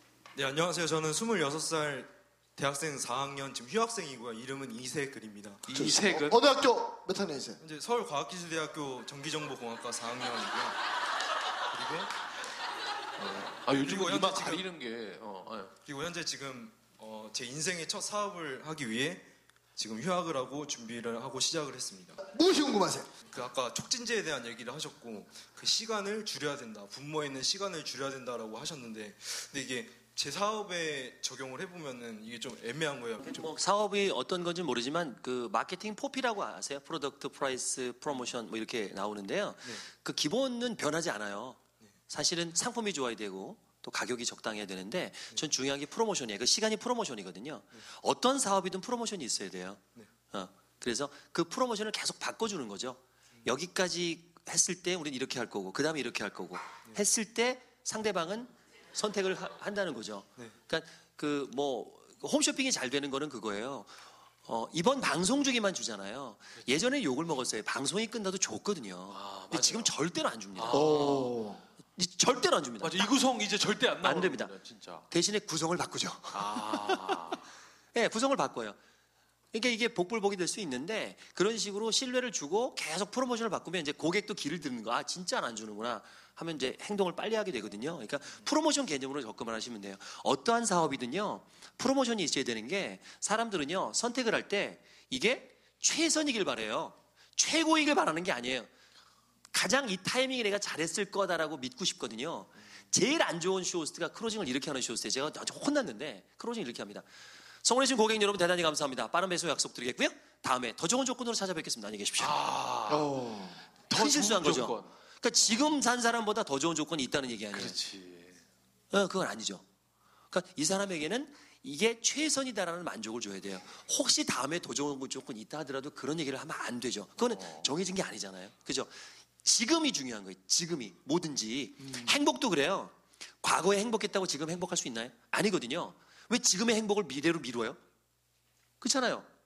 네, 안녕하세요. 저는 26살 대학생 4학년 지금 휴학생이고요. 이름은 이세글입니다. 이 색은 어느 학교 몇 학년이세요? 현재 서울과학기술대학교 전기정보공학과 4학년이고요. 그리고 아 요즘 그리고 이마 현재 지금- 가리는 게 어, 어. 그리고 현재 지금 어, 제 인생의 첫 사업을 하기 위해 지금 휴학을 하고 준비를 하고 시작을 했습니다. 무엇이 궁금하세요? 그 아까 촉진제에 대한 얘기를 하셨고 그 시간을 줄여야 된다. 분모에 있는 시간을 줄여야 된다라고 하셨는데 근데 이게 제 사업에 적용을 해보면은 이게 좀 애매한 거예요. 좀뭐 사업이 어떤 건지 모르지만 그 마케팅 포피라고 아세요? 프로덕트 프라이스 프로모션 뭐 이렇게 나오는데요. 그 기본은 변하지 않아요. 사실은 상품이 좋아야 되고 또 가격이 적당해야 되는데 전 중요한 게 프로모션이에요. 그 시간이 프로모션이거든요. 어떤 사업이든 프로모션이 있어야 돼요. 어, 그래서 그 프로모션을 계속 바꿔주는 거죠. 여기까지 했을 때 우리는 이렇게 할 거고 그 다음에 이렇게 할 거고 했을 때 상대방은 선택을 하- 한다는 거죠. 네. 그러니까 그 뭐 홈쇼핑이 잘 되는 거는 그거예요. 어, 이번 방송 중에만 주잖아요. 예전에 욕을 먹었어요. 방송이 끝나도 줬거든요. 아, 근데. 지금 절대로 안 줍니다. 오. 이- 절대로 안 줍니다. 맞아 이 구성 이제 절대 안 나오는 안 됩니다. 거예요, 진짜. 대신에 구성을 바꾸죠. 아 예, 구성을 바꿔요. 그러니까 이게 복불복이 될 수 있는데 그런 식으로 신뢰를 주고 계속 프로모션을 바꾸면 이제 고객도 길을 듣는 거. 아, 진짜 안 주는구나. 하면 이제 행동을 빨리 하게 되거든요. 그러니까 프로모션 개념으로 접근을 하시면 돼요. 어떠한 사업이든요. 프로모션이 있어야 되는 게 사람들은요. 선택을 할 때 이게 최선이길 바래요. 최고이길 바라는 게 아니에요. 가장 이 타이밍에 내가 잘했을 거다라고 믿고 싶거든요. 제일 안 좋은 쇼호스트가 크로징을 이렇게 하는 쇼호스트예요. 제가 아주 혼났는데 크로징 이렇게 합니다. 성원해주신 고객 여러분 대단히 감사합니다. 빠른 배송 약속드리겠고요. 다음에 더 좋은 조건으로 찾아뵙겠습니다. 안녕히 계십시오. 아, 어. 더큰 실수한 좋은 거죠. 조건. 그러니까 지금 산 사람보다 더 좋은 조건이 있다는 얘기 아니에요. 그렇지. 어, 그건 아니죠. 그러니까 이 사람에게는 이게 최선이다라는 만족을 줘야 돼요. 혹시 다음에 더 좋은 조건이 있다 하더라도 그런 얘기를 하면 안 되죠. 그거는 정해진 게 아니잖아요. 그죠? 지금이 중요한 거예요. 지금이. 뭐든지. 행복도 그래요. 과거에 행복했다고 지금 행복할 수 있나요? 아니거든요. 왜 지금의 행복을 미래로 미뤄요? 그렇잖아요.